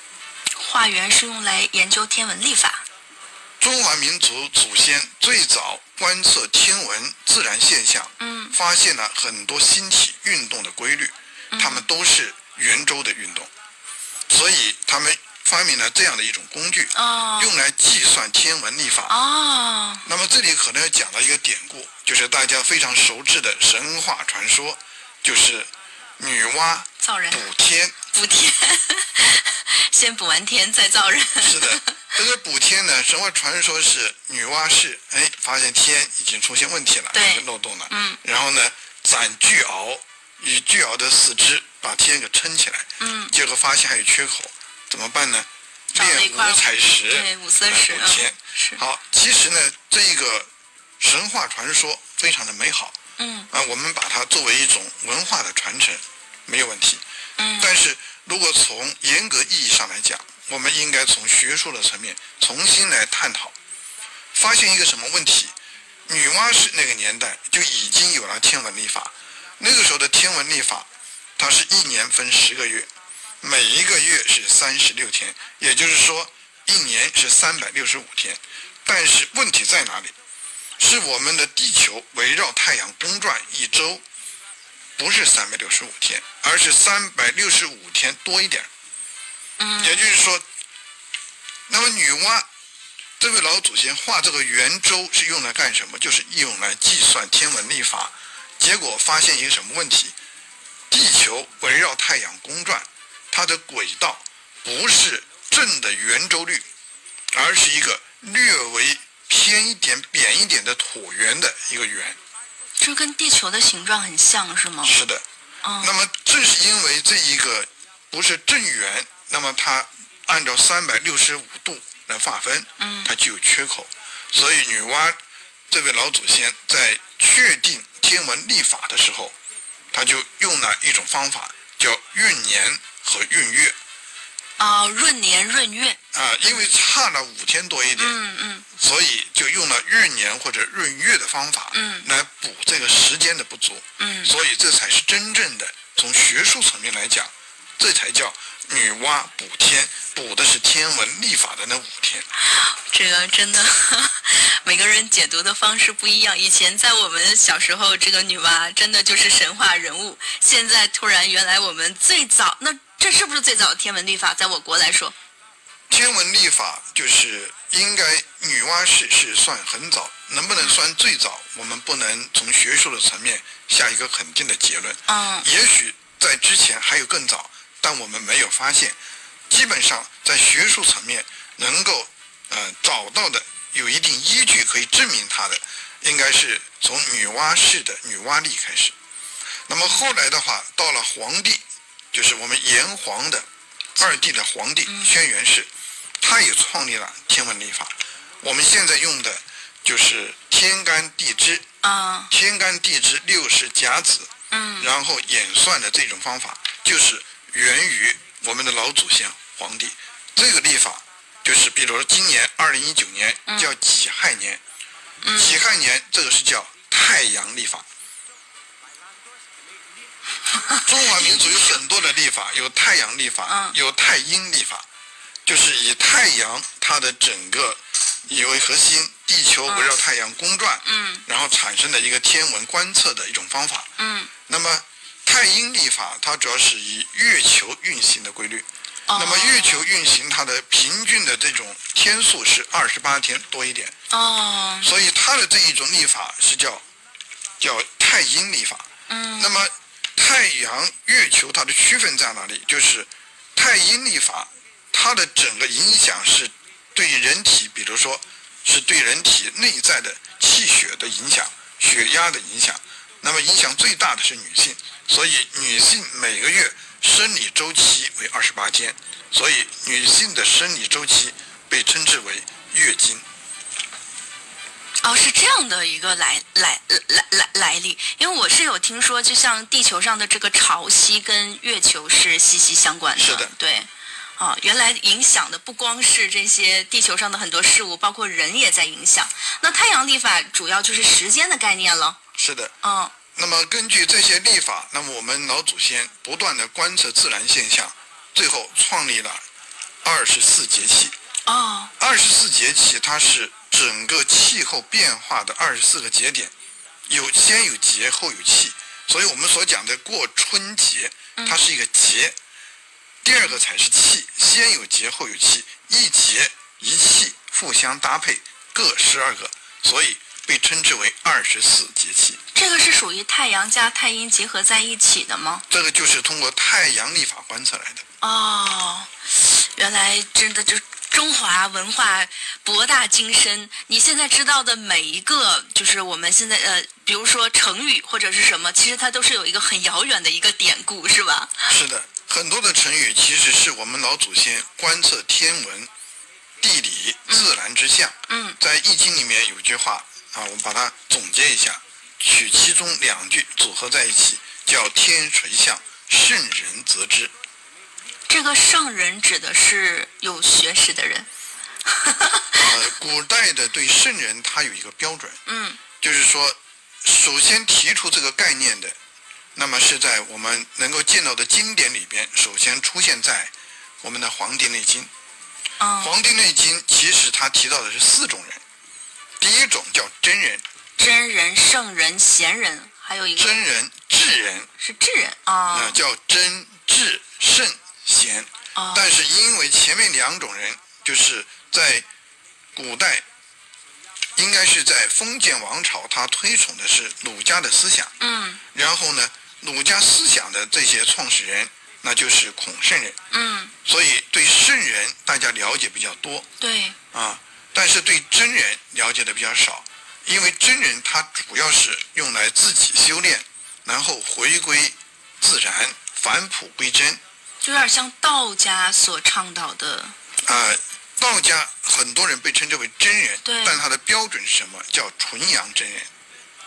化缘是用来研究天文历法。中华民族祖先最早观测天文自然现象，嗯发现了很多星体运动的规律，他们都是圆周的运动，所以他们发明了这样的一种工具，哦用来计算天文历法。哦，那么这里可能要讲到一个典故，就是大家非常熟知的神话传说，就是女娲造人补天。补天， 先补完天再造人。是的，这个补天呢，神话传说是女娲氏，哎，发现天已经出现问题了，对有漏洞了，嗯，然后呢，斩巨鳌，以巨鳌的四肢把天给撑起来，嗯，结果发现还有缺口，怎么办呢？找了一炼块五彩 石，对，五色石。来补天嗯，是。好，其实呢，这个神话传说非常的美好嗯啊，我们把它作为一种文化的传承，没有问题。嗯但是如果从严格意义上来讲，我们应该从学术的层面重新来探讨，发现一个什么问题？女娲氏那个年代就已经有了天文历法，那个时候的天文历法，它是一年分十个月，每一个月是三十六天，也就是说一年是三百六十五天。但是问题在哪里？是我们的地球围绕太阳公转一周，不是三百六十五天，而是三百六十五天多一点儿。嗯也就是说，那么女娲这位老祖先画这个圆周是用来干什么？就是用来计算天文历法。结果发现一个什么问题？地球围绕太阳公转，它的轨道不是正的圆周率，而是一个略为偏一点、扁一点的椭圆的一个圆。这跟地球的形状很像，是吗？是的。嗯那么正是因为这一个不是正圆，那么它按照三百六十五度来划分，嗯它就有缺口，所以女娲这位老祖先在确定天文历法的时候，他就用了一种方法叫闰年和闰月啊，闰年闰月。啊、因为差了五天多一点，嗯嗯所以就用了闰年或者闰月的方法，嗯来补这个时间的不足，嗯所以这才是真正的从学术层面来讲，这才叫女娲补天，补的是天文历法的那五天。这个真的， 每个人解读的方式不一样。以前在我们小时候，这个女娲真的就是神话人物。现在突然，原来我们最早，那这是不是最早的天文历法？在我国来说，天文历法就是应该女娲氏是算很早，能不能算最早，我们不能从学术的层面下一个肯定的结论。嗯也许在之前还有更早，但我们没有发现。基本上在学术层面能够呃找到的有一定依据可以证明它的，应该是从女娲氏的女娲历开始。那么后来的话，到了黄帝，就是我们炎黄的二帝的皇帝轩辕氏，他也创立了天文历法。我们现在用的就是天干地支，啊天干地支六十甲子，嗯然后演算的这种方法，就是源于我们的老祖先皇帝。这个历法就是比如说今年二零一九年嗯叫己亥年，己亥年这个是叫太阳 历法。中华民族有很多的历法，有太阳历法嗯，有太阴历法，就是以太阳它的整个以为核心，地球围绕太阳公转，嗯然后产生的一个天文观测的一种方法。嗯，那么太阴历法它主要是以月球运行的规律，哦那么月球运行它的平均的这种天数是二十八天多一点，哦，所以它的这一种历法是叫叫太阴历法。嗯那么太阳、月球它的区分在哪里？就是太阴历法，它的整个影响是对人体，比如说是对人体内在的气血的影响、血压的影响。那么影响最大的是女性，所以女性每个月生理周期为二十八天，所以女性的生理周期被称之为月经。哦，是这样的一个来来来来来历，因为我是有听说，就像地球上的这个潮汐跟月球是息息相关的，是的对。哦，原来影响的不光是这些地球上的很多事物，包括人也在影响。那太阳历法主要就是时间的概念了。是的，嗯那么根据这些历法，那么我们老祖先不断的观测自然现象，最后创立了二十四节气。哦二十四节气它是整个气候变化的二十四个节点，有先有节后有气，所以我们所讲的过春节，它是一个节，第二个才是气，先有节后有气，一节一气互相搭配，各十二个，所以被称之为二十四节气。这个是属于太阳加太阴结合在一起的吗？这个就是通过太阳历法观测来的。哦，原来真的就是中华文化博大精深。你现在知道的每一个，就是我们现在呃，比如说成语或者是什么，其实它都是有一个很遥远的一个典故，是吧？是的，很多的成语其实是我们老祖先观测天文、地理、自然之象。嗯，在《易经》里面有句话啊，我们把它总结一下，取其中两句组合在一起，叫“天垂象，圣人则之这个圣人指的是有学识的人。”。呃，古代的对圣人他有一个标准，嗯就是说，首先提出这个概念的，那么是在我们能够见到的经典里边，首先出现在我们的《黄帝内经》。《嗯，黄帝内经》其实它提到的是四种人，第一种叫真人，真人、圣人、贤人，还有一个真人、智人是智人啊啊、呃叫真智圣贤。啊但是因为前面两种人就是在古代，应该是在封建王朝，他推崇的是儒家的思想。嗯然后呢，儒家思想的这些创始人，那就是孔圣人，嗯，所以对圣人大家了解比较多对，啊，但是对真人了解的比较少，因为真人他主要是用来自己修炼，然后回归自然，返璞归真就有点像道家所倡导的。啊。道家很多人被称之为真人对，但他的标准是什么？叫纯阳真人。